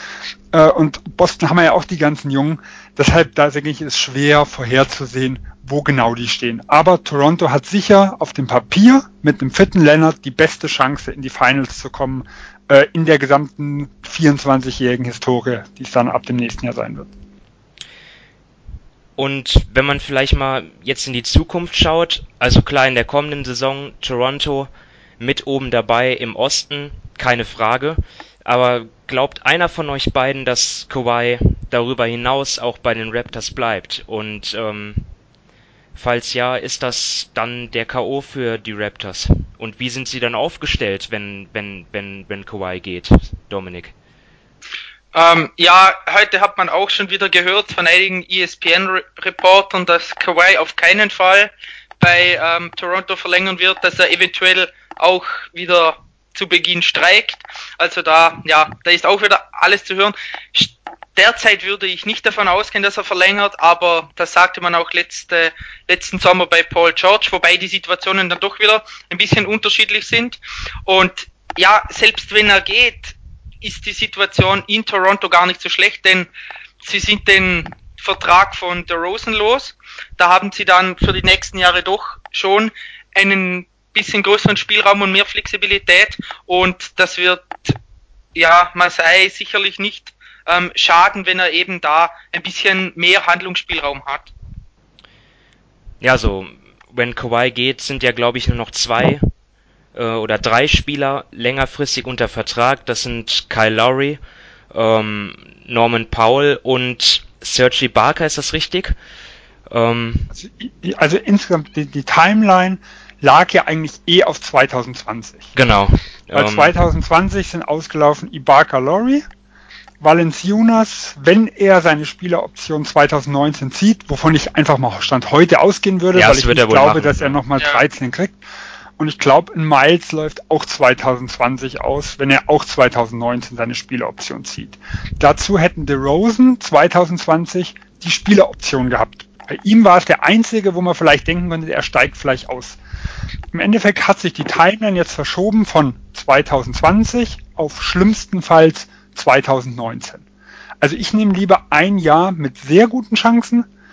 Äh, und Boston haben wir ja auch die ganzen Jungen. Deshalb, da denke ich, ist schwer vorherzusehen, wo genau die stehen. Aber Toronto hat sicher auf dem Papier mit einem fitten Leonard die beste Chance, in die Finals zu kommen, äh, in der gesamten 24-jährigen Historie, die es dann ab dem nächsten Jahr sein wird. Und wenn man vielleicht mal jetzt in die Zukunft schaut, also klar in der kommenden Saison Toronto mit oben dabei im Osten, keine Frage. Aber glaubt einer von euch beiden, dass Kawhi darüber hinaus auch bei den Raptors bleibt? Und ähm, falls ja, ist das dann der K.O. für die Raptors? Und wie sind sie dann aufgestellt, wenn, wenn, wenn, wenn Kawhi geht, Dominik? Ähm, ja, heute hat man auch schon wieder gehört von einigen ESPN-Reportern, dass Kawhi auf keinen Fall bei ähm, Toronto verlängern wird, dass er eventuell auch wieder zu Beginn streikt. Also da, ja, da ist auch wieder alles zu hören. Derzeit würde ich nicht davon ausgehen, dass er verlängert, aber das sagte man auch letzte, letzten Sommer bei Paul George, wobei die Situationen dann doch wieder ein bisschen unterschiedlich sind. Und ja, selbst wenn er geht, ist die Situation in Toronto gar nicht so schlecht, denn sie sind den Vertrag von der Rosen los. Da haben sie dann für die nächsten Jahre doch schon einen bisschen größeren Spielraum und mehr Flexibilität und das wird ja Masai sicherlich nicht ähm, schaden, wenn er eben da ein bisschen mehr Handlungsspielraum hat. Ja, so wenn Kawhi geht, sind ja glaube ich nur noch zwei äh, oder drei Spieler längerfristig unter Vertrag. Das sind Kyle Lowry, ähm, Norman Powell und Sergi Barker, ist das richtig? Ähm, also, also, insgesamt die, die, Timeline lag ja eigentlich eh auf 2020. Genau. Weil ähm, 2020 sind ausgelaufen Ibaka Lowry, Valenciunas, wenn er seine Spieleroption 2019 zieht, wovon ich einfach mal Stand heute ausgehen würde, ja, weil ich nicht glaube, machen. dass er nochmal ja. 13 kriegt. Und ich glaube, in Miles läuft auch 2020 aus, wenn er auch 2019 seine Spieleroption zieht. Dazu hätten The Rosen 2020 die Spieleroption gehabt. Bei ihm war es der einzige, wo man vielleicht denken könnte, er steigt vielleicht aus. Im Endeffekt hat sich die Timeline jetzt verschoben von 2020 auf schlimmstenfalls 2019. Also ich nehme lieber ein Jahr mit sehr guten Chancen,